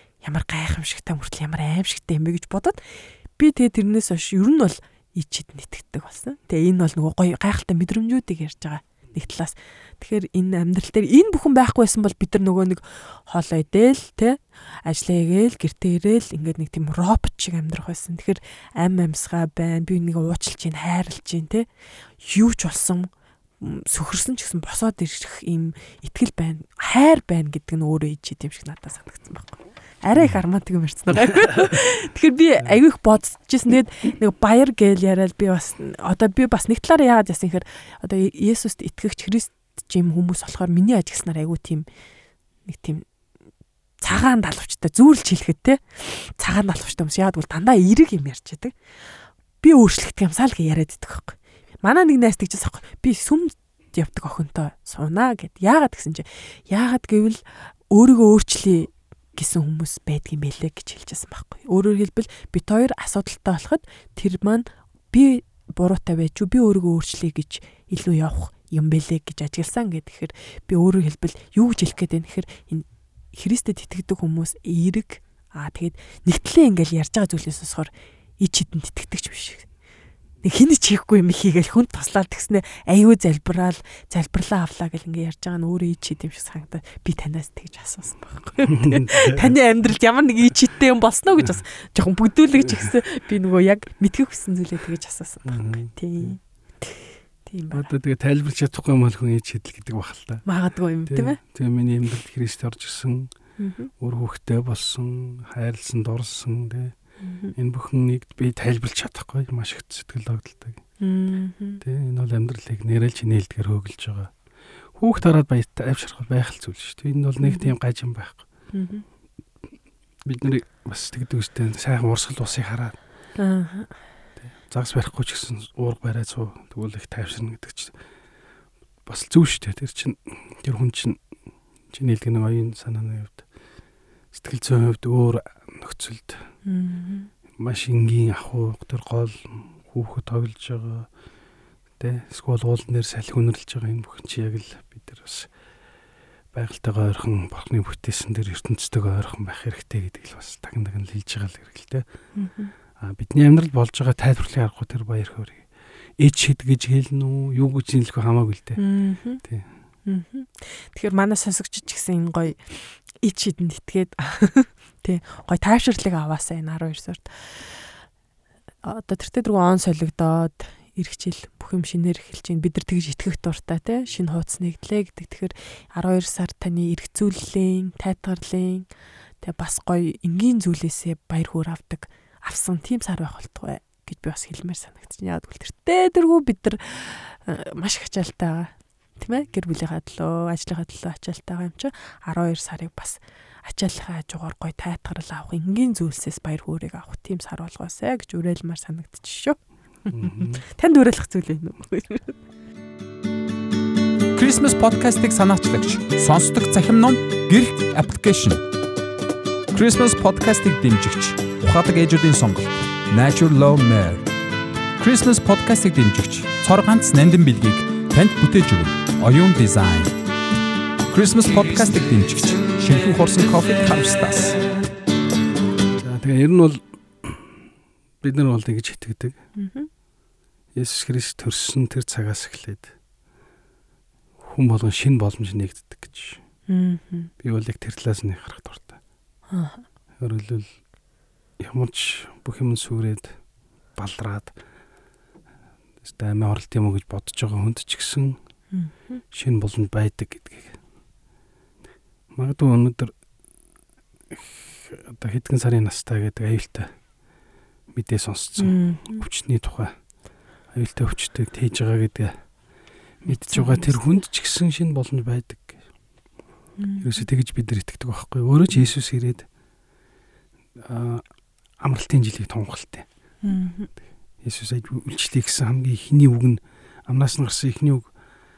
ямар гайхамшигтай мөртлөө ямар аимшигтай юм бэ гэж бодоод би тэгээ тэрнээс хойш ер нь бол ичид нэтгэдэг болсон. Тэгээ энэ бол нөгөө гоё гайхалтай мэдрэмжүүдийг ярьж байгаа нэг талаас. Тэгэхээр энэ амьдрал дээр энэ бүхэн байхгүй байсан бол бид нар нөгөө нэг хоолой идэл те ажиллаа хийгээл гэртээ ирээл ингээд нэг тийм робот шиг амьдрах байсан. Тэгэхээр ам амьсгаа байна. Би нэг уучлж чинь хайрлж чинь те юу ч болсон сөхөрсөн ч гэсэн босоод ирэх ийм ихтгэл байна. Хайр байна гэдэг нь өөрөө ичид юм шиг надад санагдсан байхгүй арай их юм ярьсан байгаа. Тэгэхээр би аягүй их бодчихсон. Тэгээд нэг баяр гээл яриад би бас одоо би бас нэг талаараа яагаад яасан гэхээр одоо Есүст итгэгч Христ жим хүмүүс болохоор миний ажигснаар аягүй тийм нэг тийм цагаан далавчтай зүүрлж хэлэхэд те цагаан далавчтай яагаад бол дандаа эерэг юм ярьж байдаг. Би өөрчлөгдөх юмсаа л яриад идэх байхгүй. Манай нэг найз тэгжээс аахгүй. Би сүм явдаг охинтой сунаа гэд. Яагаад гэсэн чи яагаад гэвэл өөрийгөө өөрчлөе гэсэн хүмүүс байдгийн байлээ гэж хэлжсэн байхгүй. Өөрөөр хэлбэл бит хоёр асуудалтай болоход тэр маань би буруутай байж би өөрийгөө өөрчлөе гэж илүү явах юм бэлээ гэж ажигласан гэхээр би өөрөөр хэлбэл юу гэж хэлэх гээд байна гэхээр энэ Христэд итгэдэг хүмүүс эерэг аа тэгээд нэгтлээ ингээл ярьж байгаа зүйлээс болохоор ич хитэн итгэдэгч биш нэг хинэ ч хийхгүй юм хийгээл хүн туслаад тэгснэ аюу залбираал залбирлаа авлаа гэл ингээ ярьж байгаа нь өөрөө ий чид юм шиг санагдаа би танаас тэгж асуусан байхгүй таны амьдралд ямар нэг ий чидтэй юм болсноо гэж бас жоохон бүдүүлгэж ихсэн би нөгөө яг мэдхийг хүссэн зүйлээ тэгж асуусан байхгүй. Тийм тийм байна. Одоо тэгээ тайлбарч чадахгүй юм бол хүн ий чидэл гэдэг бахал та. Магадгүй юм тийм ээ. Тэгээ миний амьдралд Христ орж исэн өөр хөхтэй болсон хайрлсан дурсан тэгээ Энэ бүхнийг би тайлбарлаж чадахгүй маш их сэтгэл догдолтой. Тэ энэ бол амьдралыг нэрэлж нээлтгээр хөглөж байгаа. Хүүхд хараад баяр авшрах байх л зүйл шүү дээ. Энэ бол нэг тийм гажим байхгүй. Бид нарыг бас тэгдэг үстэй сайхан урсгал усыг хараад. Аа. Загас барихгүй ч гэсэн уурга барай цуу тэгвэл их тайвширна гэдэг чинь бас зөв шүү дээ. Тэр чинь тэр хүн чинь чиний хэлдэг нэг оюун санааны хувьд сэтгэл зүйн хувьд өөр нөхцөлд. Маш энгийн ахуй тэр гол хүүхэд тоглож байгаа тэ эсвэл уулан дээр салхи үнэрлж байгаа энэ бүхэн чи яг л бид нар бас байгальтайгаа ойрхон бурхны бүтээсэн дээр ертөнцтэйгээ ойрхон байх хэрэгтэй гэдэг л бас тагн тагн хэлж байгаа л хэрэг л тэ. А бидний амьдрал болж байгаа тайлбарлахын аргагүй тэр баяр хөөргийг эч хэд гэж хэлнэ үү юу гэж хэлэх хамаагүй л тэ. Тий Тэгэхээр манай сонсогч ч гэсэн энэ гоё ич хидэнд итгээд тий гой тайвширлыг аваасаа энэ 12 сард одоо тэртээ дөрөв он солигдоод эргэжил бүх юм шинээр эхэлж байна. Бид нар тэгж итгэх дуртай тий шинэ хуудас нэгдлээ гэдэг. Тэгэхээр 12 сар таны эргцүүллийн, тайтгарлын тэгээ бас гоё энгийн зүйлээсээ баяр хөөр авдаг авсан тийм сар байх болтугай гэж би бас хэлмээр санагдчих. Яг үл тэртээ дөрвөө бид нар э, маш их ачаалтай байгаа. Тийм ээ гэр бүлийнхаа төлөө, ажлынхаа төлөө ачаалтай байгаа юм чи 12 сарыг бас ачааллахаа хажуугаар гой тайтгарл авах энгийн зүйлсээс баяр хөөргийг авах тийм сар болгоосай гэж уриалмаар санагдчих шүү. Танд уриалах зүйл юм уу? Christmas podcast-ыг санаачлагч сонсдог захим ном гэрх аппликейшн. Christmas podcast-ыг дэмжигч ухаадаг ээжүүдийн сонголт Natural Love Mare. Christmas podcast-ыг дэмжигч цор ганц нандин бэлгийг танд бүтээж өгнө. Оюун дизайн. Christmas podcast-ыг дэмжигч шинхэн хурсан кофе хавстас. За тэгээ ер нь бол бид нар бол тэгж итгэдэг. Есүс Христ төрсөн тэр цагаас эхлээд хүн болгон шин боломж нэгддэг гэж. Би бол яг тэр талаас нь харах дуртай. Өөрөлдөл ямар ч бүх юм сүрээд балраад өстэй амиа оролт юм уу гэж бодож байгаа хүнд ч гэсэн шин боломж байдаг гэдгийг магадгүй өнөөдөр одоо хэдхэн сарын настай гэдэг аюултай мэдээ сонсцсон. Өвчтний тухай аюултай өвчтөйг тээж байгаа гэдэг мэдж байгаа тэр хүнд ч гэсэн шин боломж байдаг. Ерөөсөө тэгж бид нар итгэдэг байхгүй. Өөрөө ч Иесус ирээд амралтын жилийг тунгалтай. Иесус үйлчлэх гэсэн хамгийн ихний үг нь амнаас нь гарсан ихний үг.